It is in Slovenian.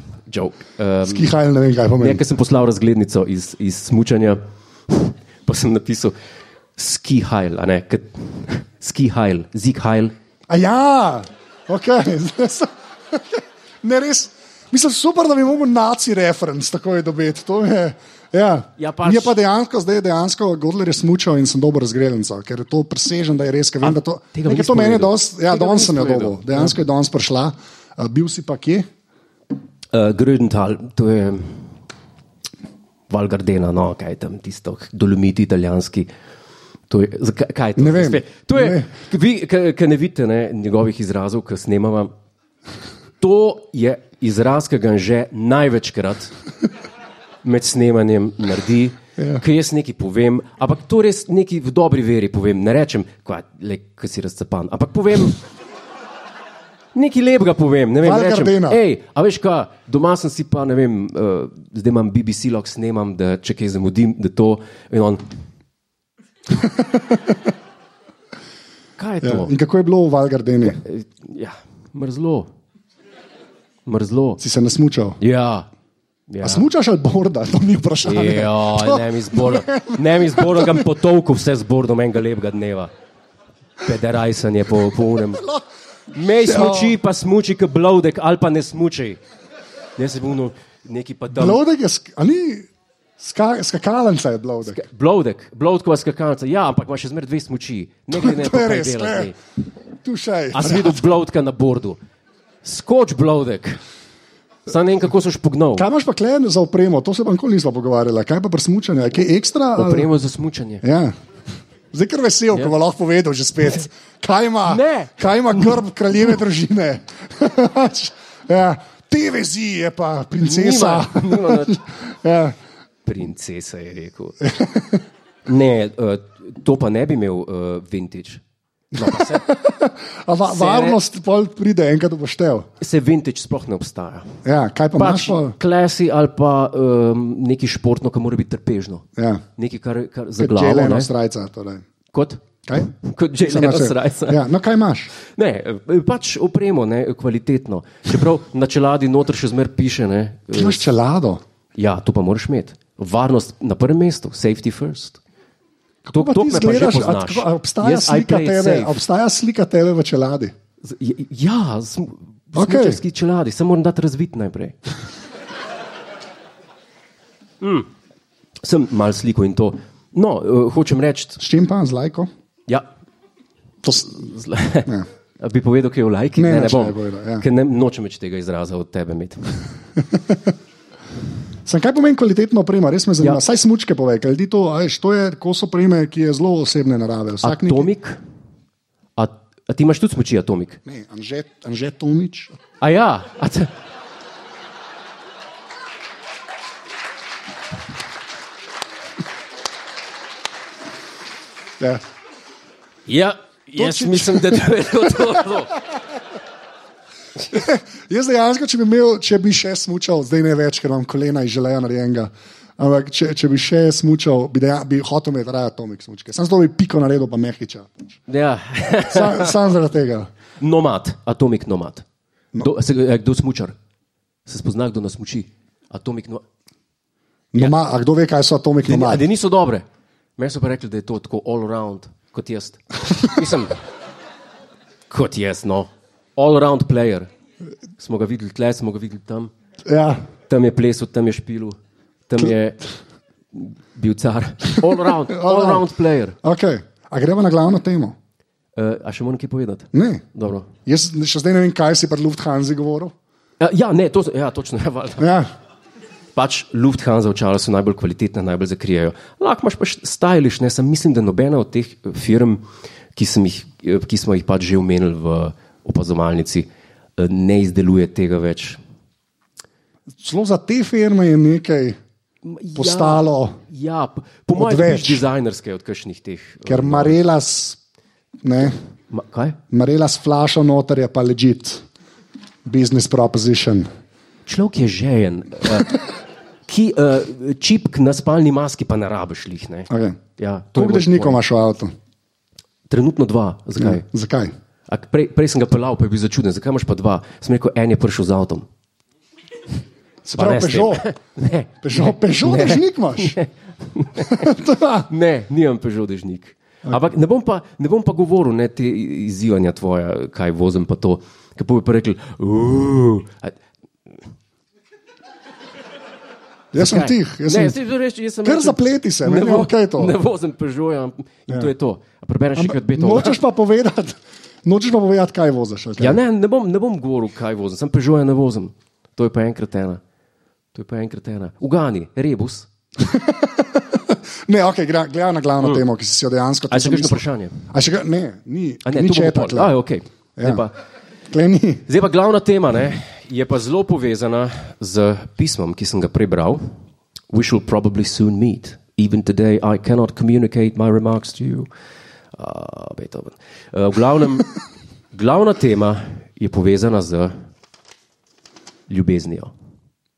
Joke. Um, Skihaj, ne vem, kaj pomeni. Nekaj sem poslal razglednico iz, iz smutanja, pa sem napisal ski hajl, a ne, kat, ski hajl, zik hajl. A ja, ok. ne res. Mislim, super, da bi mogel naci referenc takoj dobiti. To Je, ja. Ja, pač. Mi Je pa dejansko, zdaj je dejansko Godler je smučal in sem dober razgredenca, ker je to presežen, da je res, ker vem, da to, tega nekaj to nisem meni je vedel. dosti, ja, Tega danes sem jo nisem vedel. dobil, dejansko je danes prišla, A, bil si pa kje? Uh, Grödental, to je Valgardena, no, kaj je tam tisto, dolomiti italijanski. To je, zakaj, kaj je to? Ne vem, Spet- To je, ne. k- vi, ki ne vidite ne, njegovih izrazov, ki snemava. To je izraz, ki ga že največkrat med snemanjem naredi. Ja. Ker jaz nekaj povem, ampak to res nekaj v dobri veri povem. Ne rečem, kaj si razcapan, ampak povem. Nekaj lepega povem, ne vem, Val rečem, Gardena. Ej, a veš kaj, doma sem si pa, ne vem, uh, zdaj imam BBC log, snemam, da če kaj zamudim, da to. in On... Kaj je to? In kako je bilo v Valgardeni? Ja, mrzlo. Mrzlo. Si se nasmučal? Ja. ja. A smučaš ali borda? To ni vprašanje. Jo, To- E, ne mi zboro, ne mi zboro, kam potovku vse zbordom enega lepega dneva. Pederajsanje po polnem. Mej smuči, pa smuči kot blodek, ali pa ne smuči. Jaz sem bil no, neki pa tam. Blodek je, sk- a ni, ska, skakalenca je blodek. Blodek, blodkova skakalnica. Ja, ampak imaš še zmeraj dve smuči. Ne glede To na to, je kaj res, delaš. ne. Tu še je. A si videl blodka na bordu? Skoč blodek. Sam ne vem, kako so špugnov. Kaj imaš pa klen za opremo? To se pa nikoli nismo pogovarjali. Kaj pa prsmučanje? Je kaj ekstra? ali- Opremo za smučanje. Ja. Zdaj, ker vesel, ko bo lahko povedal že spet, kaj ima, Ne. kaj ima grb kraljeve družine. ja. Te vezi je pa princesa. Nima, nima nič. ja. Princesa je rekel. Ne, eh, to pa ne bi imel uh, vintage. No, pa se, A va, ne- varnost pol pride, enkrat bo štev. se vintage sploh ne obstaja. Ja, kaj pa Pač imaš? Pa? klasi ali pa um, nekaj športno, kar mora biti trpežno. Ja. Nekaj, kar, kar Če za le glavo. eno ne. strajca. Torej. Kot, Kaj? kot že Samo le se- srajca. Ja, no, kaj imaš? Ne, eh, pač opremo, ne, kvalitetno. Čeprav na čeladi noter še zmer piše, ne, eh, Ti imaš čelado. ja, to pa moraš imeti. Varnost na prvem mestu, safety first. Kako pa to ti me pa že izgledaš, a poznaš. tako- a obstaja, Yes, I slika play it tebe, safe. obstaja slika tebe v čeladi. Z- j- Ja, smo Okej. okay. čeladi, samo moram dati razvit najprej. Mm. Sem mal sliko in to. No, uh, hočem reči, S čim pa, z lajko? ja, To s- zle. Ja. Bi povedal, kaj je v lajki? Ne, Ne, nič ne, ne ne bom. bi povedal, ja. Ker ne, nočem več tega izraza od tebe imeti. Sem kaj pomeni kvalitetna oprema, res me zanima. Ja. Ja. Saj smučke pove, ker ljudi to, a veš, to je kos opreme, ki je zelo osebne narave. Vsak nekaj- Atomik? A, a ti imaš tudi smoči atomik? Ne, Anže, Anže Tomič. A ja, a te... Ja. ja jaz Točič. mislim, da to je bilo to. to. Jaz dejansko, če bi, imel, če bi še smučal, zdaj ne več, ker imam kolena in želejo narejenega. Ampak če, če bi še smučal, bi, deja, bi hotel imeti raje atomik smučke. Sam zelo bi piko naredil, pa mehiča. Ja. Sam, sam zaradi tega. Nomad, atomik nomad. Kdo, se, eh, kdo smučar? Se spozna, kdo nas muči. Atomik nomad. Ja. Noma, a kdo ve, kaj so atomik A nomadi? da niso dobre. Meni so pa rekli, da je to tako all around, kot jaz. Mislim, kot jaz, no. All around player. Smo ga videli tle, smo ga videli tam. Ja. Tam je plesal, tam je špil, tam je bil car. All around, all around player. Okay. A gremo na glavno temo? Uh, a še moram kaj povedati? Ne. Dobro. Jaz še zdaj ne vem, kaj si pred Lufthansa govoril. Eh, Ja, ne, to, so- ja, točno je. valjda. Ja. pač Lufthansa očala so najbolj kvalitetna, najbolj zakrijejo. Lahko imaš pač stajliš, ne, sem mislim, da nobena od teh eh, firm, ki, sem jih, eh, ki smo jih pač že omenili v opazovalnici, eh, ne izdeluje tega več. Celo za te firme je nekaj, postalo, Ja, p- po mojem, Odveč. več dizajnerske od kakšnih teh. eh, ker Marelas, ne, Ma, kaj? Marelas flaša noter je pa legit, business proposition. Človek je žejen. Uh, ki, uh, čipk na spalni maski pa ne rabiš lih. Ne? Okay. Ja, to je Koliko moj dežnikov point. imaš v avtu? Trenutno dva. Zakaj? Ja, Zakaj? A Prej, prej sem ga pelal, pa je bil začuden. Zakaj imaš pa dva? Sem rekel, en je prišel z avtom. Se pravi, ne s tem. Peugeot. Ne. Peugeot, Peugeot dežnik imaš. Ja. To ja. Ne, nimam Peugeot dežnik. Okay. Ampak ne bom pa, ne bom pa govoril ne, te izzivanja tvoja, kaj vozim pa to. Kaj bo pa rekel, Jaz sem tih, jaz sem Kar zapleti se, ne vem, kaj je to. Ne vozim Peugeot in ja. to je to. A Prebereš še kaj beto. Nočeš pa povedati, nočeš pa povedati kaj voziš. ali kaj? Ja, ne, ne, bom, ne bom govoril, kaj vozim, sem Peugeot ja ne vozim. To je pa enkrat ena. To je pa enkrat ena. Ugani, rebus. Ne, okay, gra- gledaj na glavno mm. temo, ki si si jo dejansko A je še tudi kakšno mislil. vprašanje? A še kaj? Ne, ni, A ne, ni to bomo četa. pol. tle. A, okej. Zdaj Ja. pa- Tle ni. Zdaj pa glavna tema ne, je pa zelo povezana z pismom, ki sem ga prebral. We shall probably soon meet. Even today I cannot communicate my remarks to you. Uh, Beethoven. Uh, v glavnem, glavna tema je povezana z ljubeznijo.